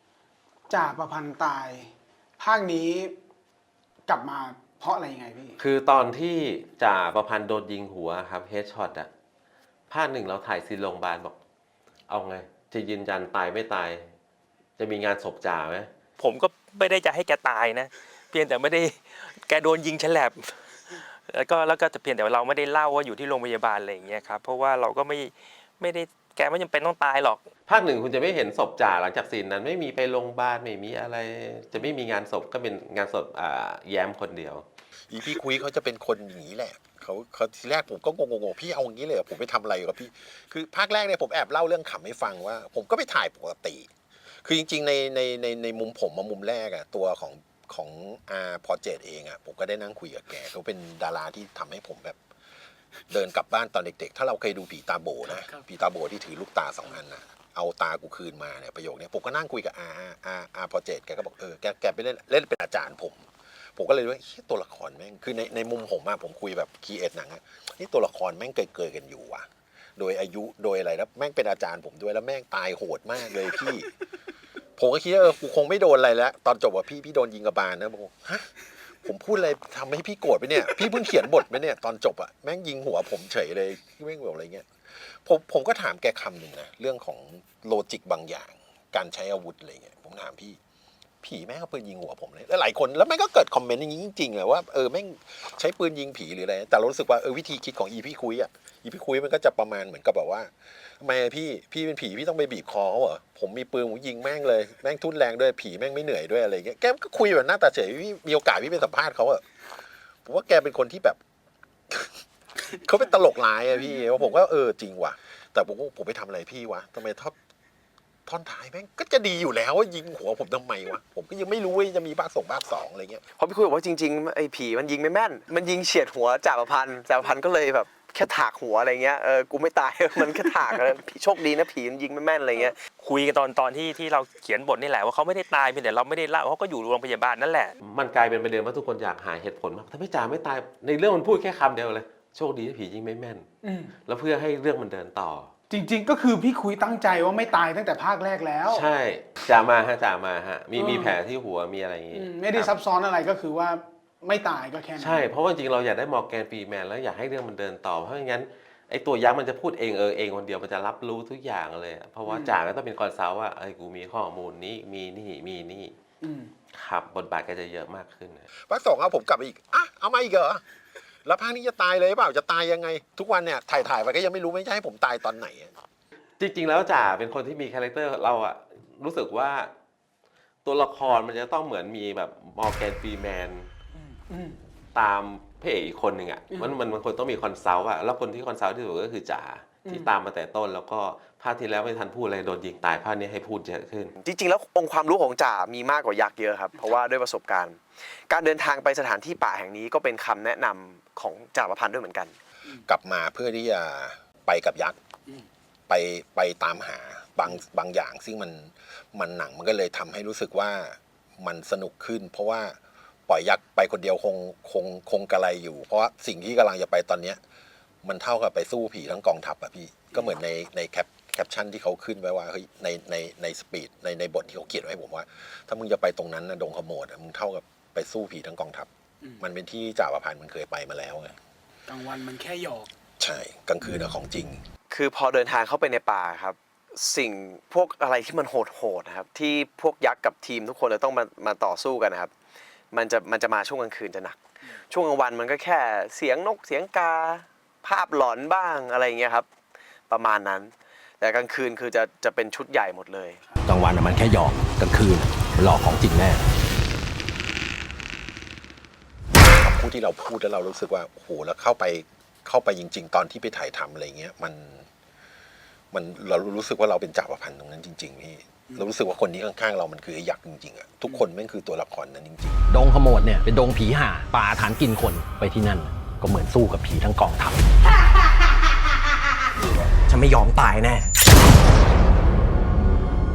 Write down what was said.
จ่าประพันธ์ตาย ภาคนี้กลับมาเพราะอะไรยังไงพี่ คือตอนที่จ่าประพันธ์โดนยิงหัวครับเฮดช็อตอะภาคหนึ่งเราถ่ายซีนโรงพยาบาลบอก เอาไง จะยืนยันตายไม่ตาย จะมีงานศพจ่าไหมผมก็ไม่ได้จะให้แกตายนะ เพียงแต่ไม่ได้แกโดนยิงฉลับ แล้วก็แล้วก็แต่เพียงแต่ว่าเราไม่ได้เล่าว่าอยู่ที่โรงพยาบาลอะไรอย่างเงี้ยครับเพราะว่าเราก็ไม่ไม่ได้แกไม่จำเป็นต้องตายหรอก ภาคหนึ่งคุณจะไม่เห็นศพจ่าหลังจากซีนนั้นไม่มีไปโรงพยาบาลไม่มีอะไร จะไม่มีงานศพก็เป็นงานศพอ่าแย้มคนเดียว อีพี่คุยเขาจะเป็นคนอย่างนี้แหละเขาเขาทีแรกผมก็งงๆพี่เอาอย่างนี้เลยเหรอผมไปทำอะไรกับพี่ คือภาคแรกเนี่ยผมแอบเล่าเรื่องขำให้ฟังว่า ผมก็ไปถ่ายปกติ คือจริงๆในในในในมุมผมมามุมแรกอะตัวของ ของอาพอเจตเองอะผมก็ได้นั่งคุยกับแกเขาเป็นดาราที่ทำให้ผมแบบ เดินกลับบ้านตอนเด็กๆ ถ้าเราเคยดูผีตาโบนะผีตาโบที่ถือลูกตาสองอันนะเอาตากูคืนมาเนี่ยประโยคเนี้ยผมก็นั่งคุยกับอาอาอาพอเจตแกก็บอกเออแกแกไปเล่นเล่นเป็นอาจารย์ผม ผมก็เลยว่าเฮ้ยตัวละครแม่งคือในในมุมผมอะผมคุยแบบคีเอทหนังอะนี่ตัวละครแม่งเกยเกยๆกันอยู่ว่ะ โดยอายุโดยอะไรแล้วแม่งเป็นอาจารย์ผมด้วยแล้วแม่งตายโหดมากเลยพี่ ผมก็คิดว่าเออกูคงไม่โดนอะไรแล้ว ตอนจบว่าพี่พี่โดนยิงกระบาลนะผมฮะผมพูดอะไรทำให้พี่โกรธไปเนี่ย พี่เพิ่งเขียนบทไปเนี่ยตอนจบอะแม่งยิงหัวผมเฉยเลยแม่งแบบอะไรเงี้ยผมผมก็ถามแกคำหนึ่งนะเรื่องของโลจิกบางอย่าง การใช้อาวุธอะไรเงี้ยผมถามพี่ ผีแม่งเอาปืนยิงหัวผมเลยแล้วหลายคนแล้วแม่งก็เกิดคอมเมนต์อย่างนี้จริงๆเลยว่าเออแม่งใช้ปืนยิงผีหรืออะไรแต่เรารู้สึกว่าเออวิธีคิดของอีพี่คุยอะอีพี่คุยมันก็จะประมาณเหมือนกับแบบว่าทำไมพี่พี่เป็นผีพี่ต้องไปบีบคอเขาเหรอผมมีปืนผมยิงแม่งเลยแม่งทุ่นแรงด้วยผีแม่งไม่เหนื่อยด้วยอะไรเงี้ยแกก็คุยแบบหน้าตาเฉยพี่มีโอกาสพี่ไปสัมภาษณ์เขาอะผมว่าแกเป็นคนที่แบบ เขาเป็นตลกร้ายอะพี่แล้วผมก็เออจริงว่ะ แต่ผมผมไปทำอะไรพี่วะทำไมทอด ท่อนท้ายแม่งก็จะดีอยู่แล้วว่ายิงหัวผมทำไมวะผมก็ยังไม่รู้ว่าจะมีภาคสองภาคสองอะไรเงี้ยเพราะพี่คุยบอกว่าจริงๆไอ้ผีมันยิงไม่แม่น มันยิงเฉียดหัวจ่าประพันธ์จ่าประพันธ์ก็เลยแบบแค่ถากหัวอะไรเงี้ยเออกูไม่ตาย มันแค่ถากนะโชคดีนะผีมันยิงไม่แม่นอะไรเงี้ยคุยกันตอนตอนที่ที่เราเขียนบทนี่แหละว่าเขาไม่ได้ตายเพียงแต่เราไม่ได้เล่าเขาก็อยู่โรงพยาบาลนั่นแหละมันกลายเป็นประเด็นว่าทุกคนอยากหาเหตุผลว่าถ้าไม่จ่าไม่ตายในเรื่องมันพูดแค่คำเดียวเลย โชคดีที่ผียิงไม่แม่นอืมแล้วเพื่อให้เรื่องมันเดินต่อ จริง ๆ ก็คือพี่คุยตั้งใจว่าไม่ตายตั้งแต่ภาคแรกแล้ว ใช่จ่ามาฮะจ่ามาฮะ มีอืมมีแผลที่หัวมีอะไรอย่างงี้อืมไม่ได้คซัรับบซ้อนอะไรก็คือว่าไม่ตายก็แค่นั้น ใช่ เพราะว่าจริงๆเราอยากได้มอร์แกนฟรีแมนแล้วอยากให้เรื่องมันเดินต่อ เพราะงั้นไอ้ตัวยักษ์มันจะพูดเองเออเองคนเดียวมันจะรับรู้ทุกอย่างเลยอะเพราะว่าจ่าก็ต้องเป็นคอนซัลท์ว่าไอ้ยกูมีข้อมูลนี้มีนี่มีนี่อืม ครับบทบาทก็จะเยอะมากขึ้นนะ ภาคสองเอาผมกลับไปอีก อะ เอามาอีกเหรอ แล้วภาคนี้จะตายเลยเปล่าจะตายยังไง ทุกวันเนี่ยถ่ายถ่ายๆไปก็ยังไม่รู้ไม่ใช่ให้ผมตายตอนไหนอะจริง ๆ แล้วจ่าเป็นคนที่มีคาแรคเตอร์เราอะรู้สึกว่า ตัวละครมันจะต้องเหมือนมีแบบมอร์แกนฟรีแมนอืมตามพระเอกอีกคนหนึ่งอะอืมมันมันมันควรต้องมีคอนซัลท์อะแล้วคนที่คอนซัลท์ที่สุดก็คือจ่า ที่อืมตามมาแต่ต้น แล้วก็ภาคที่แล้วไม่ทันพูดอะไรโดนยิงตายภาคนี้ให้พูดเยอะขึ้น จริงๆ แล้วองค์ความรู้ของจ่ามีมากกว่ายักษ์เยอะครับ เพราะว่าด้วยประสบการณ์ การเดินทางไปสถานที่ป่าแห่งนี้ก็เป็นคำแนะนำของจ่าประพันธ์ด้วยเหมือนกัน กลับมาเพื่อที่จะไปกับยักษ์อืมไปไปตามหาบางบางอย่าง ซึ่งมันมันหนังมันก็เลยทำให้รู้สึกว่ามันสนุกขึ้น เพราะว่าปล่อยยักษ์ไปคนเดียวคงคงคงกระไรอยู่ เพราะว่าสิ่งที่กำลังจะไปตอนเนี้ย มันเท่ากับไปสู้ผีทั้งกองทัพอะพี่ ก็เหมือนในในแคปแคปชั่นที่เขาขึ้นไว้ว่าเฮ้ยในในในสปีดในในบทที่เขาเขียนไว้ให้ผมว่า ถ้ามึงจะไปตรงนั้นนะดงขโมดอะมึงเท่ากับไปสู้ผีทั้งกองทัพ มันเป็นที่จ่าประพันธ์มันเคยไปมาแล้วไงกลางวันมันแค่หยอกใช่กลางคืนอะของจริง คือพอเดินทางเข้าไปในป่าครับ สิ่งพวกอะไรที่มันโหดๆนะครับ ที่พวกยักษ์กับทีมทุกคนจะต้องมามาต่อสู้กันนะครับ มันจะมันจะมาช่วงกลางคืนจะหนัก ช่วงกลางวันมันก็แค่เสียงนกเสียงกา ภาพหลอนบ้างอะไรอย่างเงี้ยครับ ประมาณนั้น แต่กลางคืนคือจะจะเป็นชุดใหญ่หมดเลย กลางวันอะมันแค่หยอกกลางคืนมันหลอกของจริงแน่คำพูดที่เราพูดแล้วเรารู้สึกว่าโอ้โหแล้วเข้าไปเข้าไปจริง ๆ ตอนที่ไปถ่ายทำอะไรเงี้ยมัน มันเรารู้สึกว่าเราเป็นจ่าประพันธ์ตรงนั้นจริงๆพี่เรารู้สึกว่าคนนี้ข้างๆเรามันคือไอ้ยักษ์จริงๆอะทุกคนแม่งคือตัวละครนั้นจริงดงขโมดเนี่ยเป็นดงผีห่าป่าฐานกินคนไปที่นั่น ก็เหมือนสู้กับผีทั้งกองทัพ ฉันไม่ยอมตายแน่